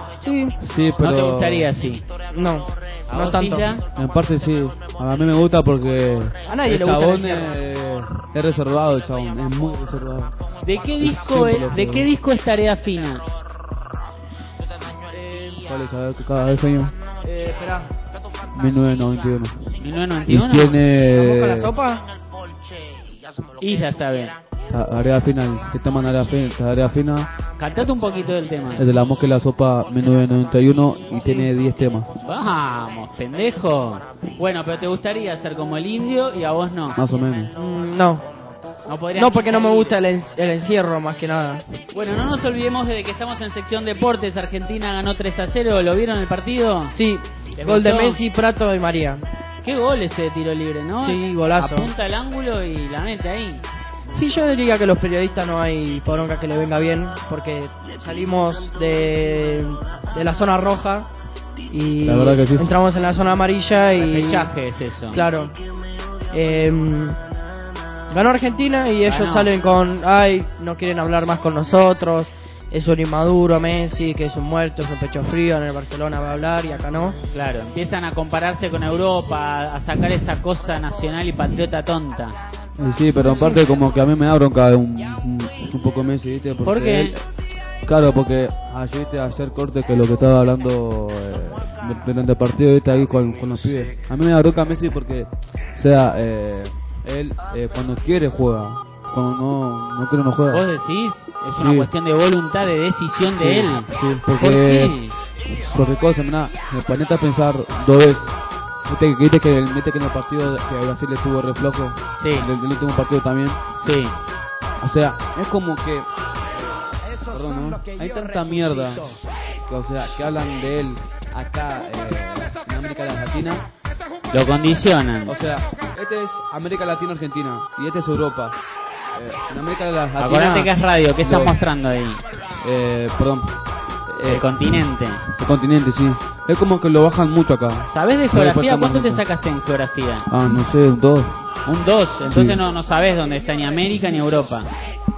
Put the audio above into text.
Sí, Sí, pero... No te gustaría así. no, ¿A no vos, tanto. Isla? En parte sí, a mí me gusta porque A nadie el le gusta chabón el eh, es reservado, el chabón, es muy reservado. ¿De qué disco Siempre es, lo de juego. qué disco es Tarea Fina? ¿Cuál es? A ver, cada vez año Eh, espera, 1991. Y 1991. ¿estamos con tiene la sopa? Isla sabe. a- área final, que tema área fina, área fina Cantate un poquito del tema. es de la mosca y la sopa 1991 y tiene 10 temas, Vamos, pendejo. Bueno, pero te gustaría ser como el indio y a vos no. más o menos. Mm, No, No, podrías no porque no me salir. gusta el, en- el encierro más que nada. Bueno, no nos olvidemos de que estamos en sección deportes. Argentina ganó 3 a 0. ¿Lo vieron el partido? Sí, ¿Te gol de gustó? Messi, Prato y María. Qué gol ese de tiro libre, ¿no? Sí, golazo. Apunta el ángulo y la mete ahí. Sí, yo diría que los periodistas no hay poronca que le venga bien, porque salimos de, de la zona roja y La verdad que sí. entramos en la zona amarilla y... Repechaje es eso. Claro. Em, ganó Argentina y ellos Ganó. salen con, ay, no quieren hablar más con nosotros, es un inmaduro Messi, que es un muerto, es un pecho frío, en el Barcelona va a hablar y acá no. Claro, empiezan a compararse con Europa, a sacar esa cosa nacional y patriota tonta. Y sí, pero en parte como que a mí me da bronca un, un, un poco Messi, ¿viste? Porque ¿Por qué? él- claro, porque ayer, ¿viste? ayer corte que lo que estaba hablando eh, durante el partido, ¿viste? Ahí con, con los pibes. A mí me da bronca Messi porque, o sea, eh, él eh, cuando quiere juega. Como no, no quiero no juega. Vos decís, es una Sí. cuestión de voluntad, de decisión Sí, de él. sí, ¿Por porque qué? porque cosa, mira, me ponete a pensar dos veces. Viste, viste que, viste que en el partido que Brasil le tuvo reflojo, Sí. en el, el último partido también. Sí, O sea, es como que. Perdón, ¿no? Hay tanta mierda que, o sea, que hablan de él acá eh, en América Latina. lo condicionan. O sea, este es América Latina Argentina y este es Europa. Eh, en América Latina. Acordate que es radio, ¿qué estás los- mostrando ahí? Eh, perdón. Eh, El continente. el continente, sí. Es como que lo bajan mucho acá. ¿Sabés de No, después geografía? estamos ¿Cuánto te en- sacaste en geografía? Ah, no sé, dos. Un 2, entonces Sí. no, no sabes dónde está ni América ni Europa.